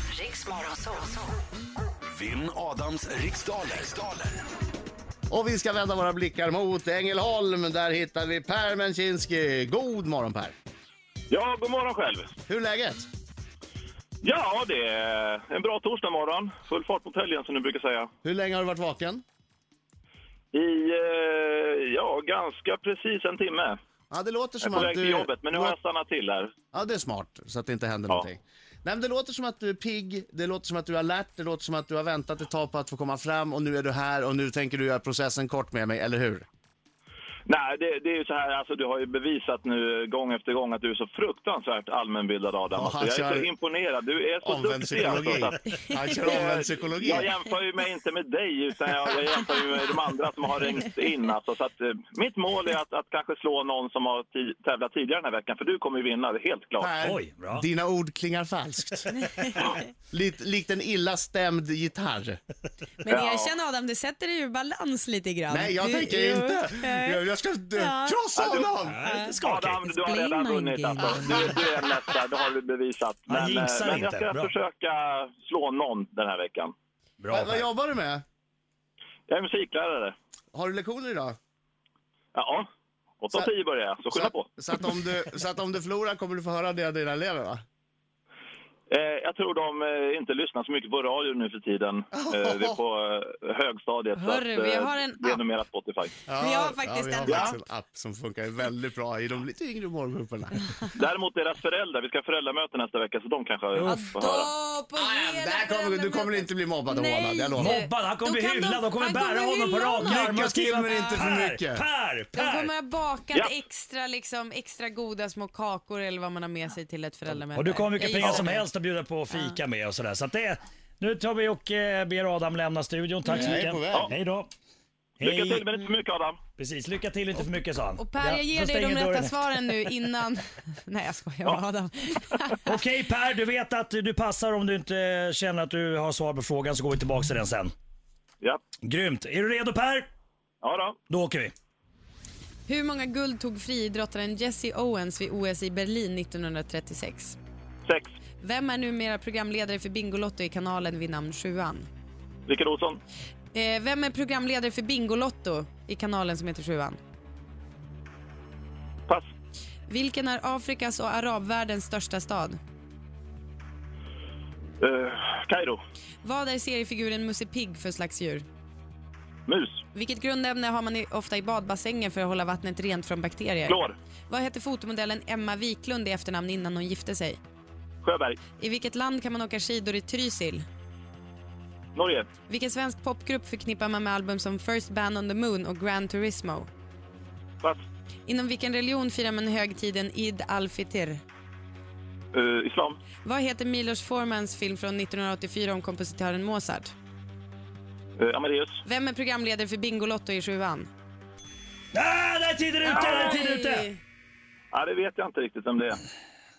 Riksmorgon så, så. Vinn Adams riksdaler. riksdaler. Och vi ska vända våra blickar mot Ängelholm. Där hittar vi Per Mencinski. God morgon Per! Ja, god morgon själv. Hur är läget? Ja, det är en bra torsdagmorgon. Full fart mot helgen som du brukar säga. Hur länge har du varit vaken? I, eh, ja, ganska precis en timme. Ja, det låter Jag är som på att väg du... till jobbet, men nu har jag stannat till här. Ja, det är smart, så att det inte händer Ja. någonting. Nej, men det låter som att du är pigg, det låter som att du är alert, det låter som att du har väntat ett tag på att få komma fram och nu är du här och nu tänker du göra processen kort med mig, eller hur? Nej, det, det är ju så här, alltså du har ju bevisat nu gång efter gång att du är så fruktansvärt allmänbildad Adam. Ja, alltså, jag är kör- så imponerad. Du är så Omvänd duktig alltså. psykologi. Så att, Han kör omvänd psykologi. jag jämför ju mig inte med dig, utan jag, jag jämför ju med de andra som har ringt in. Alltså, så att, eh, mitt mål är att, att kanske slå någon som har ti- tävlat tidigare den här veckan, för du kommer ju vinna, det är helt klart. Per, Oj, bra. dina ord klingar falskt. Likt, likt en illa stämd gitarr. Men Ja. erkänn Adam, det sätter dig ur balans lite grann. Nej, jag Du- tänker jo, inte. nej. Jag, jag ska eh, Ja. krossa Ja, du- honom! Nej, lite skakigt. Adam, du har It's redan blame vunnit game. alltså. Du, du är en mästare, det har du bevisat. Han Men, eh, jinxar men jag inte. ska Bra. försöka slå någon den här veckan. Bra Vad, vad Per. jobbar du med? Jag är musiklärare. Har du lektioner idag? Ja, 8.10 börjar jag, så Så, skynda på. att- så, att om du, så att om du förlorar kommer du få höra det av dina elever va? Eh, jag tror de eh, inte lyssnar så mycket på radio nu för tiden. Eh, det är på eh, högstadiet. så Hörru, att, vi eh, har en det är app. nog mera Spotify. Ja, Vi har faktiskt ja, vi en har faktiskt en app som funkar väldigt bra i de lite yngre målgrupperna. Däremot deras föräldrar, vi ska ha föräldramöte nästa vecka så de kanske Ja, får höra. Då på hela Där kommer, du kommer inte bli mobbad och hånad, jag lovar. Nej. Mobbad, Äh, han kommer Då bli kan de- hyllad. De kommer han bära kommer honom på hylla raka honom. armar Lycka och till, skriva men inte för Per, mycket." Per, De kommer Per. ha bakat Ja. extra, liksom, extra goda små kakor eller vad man har med sig till ett föräldramöte. Och du kommer ha mycket Jag pengar gissar som det. helst att bjuda på och fika med och sådär. Så att det, nu tar vi och eh, ber Adam lämna studion. Tack så Jag är mycket. Mm. på väg. Hej då. Lycka till Hej. men inte för mycket Adam. Precis, lycka till inte för mycket sa han. Och Per, Ja, jag ger så dig de stänger rätta dörren. svaren nu innan... Nej, jag skojar bara Adam. Okej Per, du vet att du passar om du inte känner att du har svar på frågan så går vi tillbaka till den sen. Ja, Grymt. Är du redo Per? ja då. Då åker vi. Hur många guld tog friidrottaren Jesse Owens vid OS i Berlin 1936? Sex. Vem är numera programledare för Bingolotto i kanalen vid namn Sjuan? Rickard Olsson. Eh, vem är programledare för Bingolotto i kanalen som heter Sjuan? Pass. Vilken är Afrikas och arabvärldens största stad? Eh, Kairo. Vad är seriefiguren Musse Pigg för slags djur? Mus. Vilket grundämne har man i, ofta i badbassängen för att hålla vattnet rent från bakterier? Klor. Vad hette fotomodellen Emma Wiklund i efternamn innan hon gifte sig? Sjöberg. I vilket land kan man åka skidor i Trysil? Norge. Vilken svensk popgrupp förknippar man med album som First Band on the Moon och Gran Turismo? Pass. Inom vilken religion firar man högtiden Eid al-Fitr? Eh, islam. Vad heter Milos Formans film från 1984 om kompositören Mozart? Eh, Amadeus. Vem är programledare för Bingolotto i sjuan? Ah, där är tiden ute! Där är tiden ute! Nej. Ja, det vet jag inte riktigt om det är.